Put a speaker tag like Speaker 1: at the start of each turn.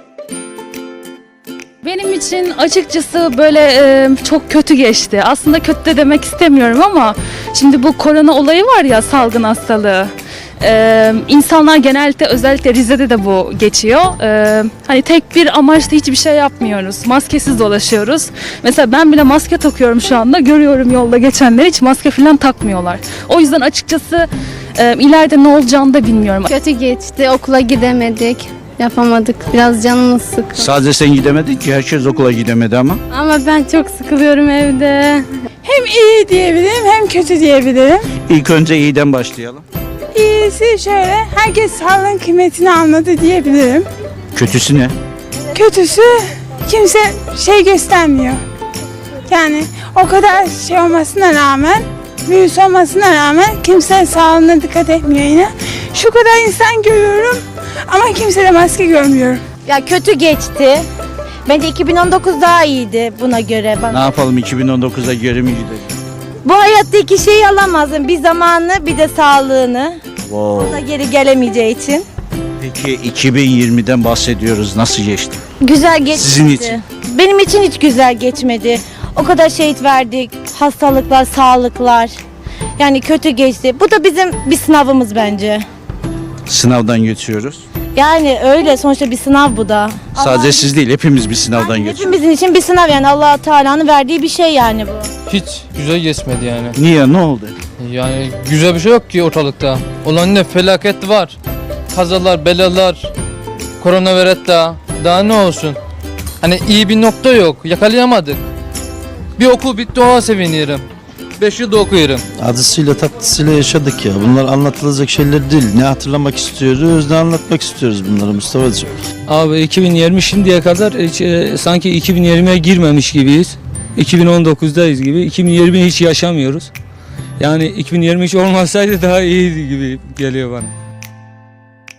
Speaker 1: Benim için açıkçası böyle e, çok kötü geçti. Aslında kötü de demek istemiyorum ama şimdi bu korona olayı var ya salgın hastalığı. E, insanlar genellikle özellikle Rize'de de bu geçiyor. E, hani tek bir amaçla hiçbir şey yapmıyoruz. Maskesiz dolaşıyoruz. Mesela ben bile maske takıyorum şu anda. Görüyorum yolda geçenler hiç maske falan takmıyorlar. O yüzden açıkçası e, ileride ne olacağını da bilmiyorum.
Speaker 2: Kötü geçti, okula gidemedik, yapamadık. Biraz canımız sıkkın.
Speaker 3: Sadece sen gidemedin ki herkes okula gidemedi ama.
Speaker 2: Ama ben çok sıkılıyorum evde.
Speaker 4: Hem iyi diyebilirim hem kötü diyebilirim.
Speaker 3: İlk önce iyiden başlayalım.
Speaker 4: İyisi şöyle, herkes sağlığın kıymetini anladı diyebilirim.
Speaker 3: Kötüsü ne?
Speaker 4: Kötüsü kimse şey göstermiyor. Yani o kadar şey olmasına rağmen, virüs olmasına rağmen kimse sağlığına dikkat etmiyor yine. Şu kadar insan görüyorum ama kimse de maske görmüyorum.
Speaker 5: Ya kötü geçti. Bence 2019 daha iyiydi buna göre.
Speaker 3: Ne
Speaker 5: Bana.
Speaker 3: yapalım 2019'a geri mi gidelim?
Speaker 5: Bu hayatta iki şeyi alamazsın. Bir zamanını bir de sağlığını. O
Speaker 3: Wow.
Speaker 5: da geri gelemeyeceği için.
Speaker 3: Peki 2020'den bahsediyoruz. Nasıl geçti?
Speaker 5: Güzel geçmedi.
Speaker 3: Sizin için?
Speaker 5: Benim için hiç güzel geçmedi. O kadar şehit verdik. Hastalıklar, sağlıklar. Yani kötü geçti. Bu da bizim bir sınavımız bence.
Speaker 3: Sınavdan geçiyoruz.
Speaker 5: Yani öyle sonuçta bir sınav bu da.
Speaker 3: Sadece siz değil hepimiz bir sınavdan
Speaker 5: Yani
Speaker 3: geçiyoruz.
Speaker 5: hepimizin için bir sınav yani allah Teala'nın verdiği bir şey yani bu.
Speaker 6: Hiç güzel geçmedi yani.
Speaker 3: Niye ne oldu?
Speaker 6: Yani güzel bir şey yok ki ortalıkta. Olan ne felaket var. Kazalar, belalar, koronavirüs daha. Daha ne olsun? Hani iyi bir nokta yok. Yakalayamadık. Bir okul bitti ona sevinirim. 5 yılda okuyorum.
Speaker 7: Acısıyla tatlısıyla yaşadık ya. Bunlar anlatılacak şeyler değil. Ne hatırlamak istiyoruz, ne anlatmak istiyoruz bunları Mustafa'cığım.
Speaker 8: Abi 2020 şimdiye kadar hiç, e, sanki 2020'ye girmemiş gibiyiz. 2019'dayız gibi. 2020'yi hiç yaşamıyoruz. Yani 2020 hiç olmasaydı daha iyiydi gibi geliyor bana.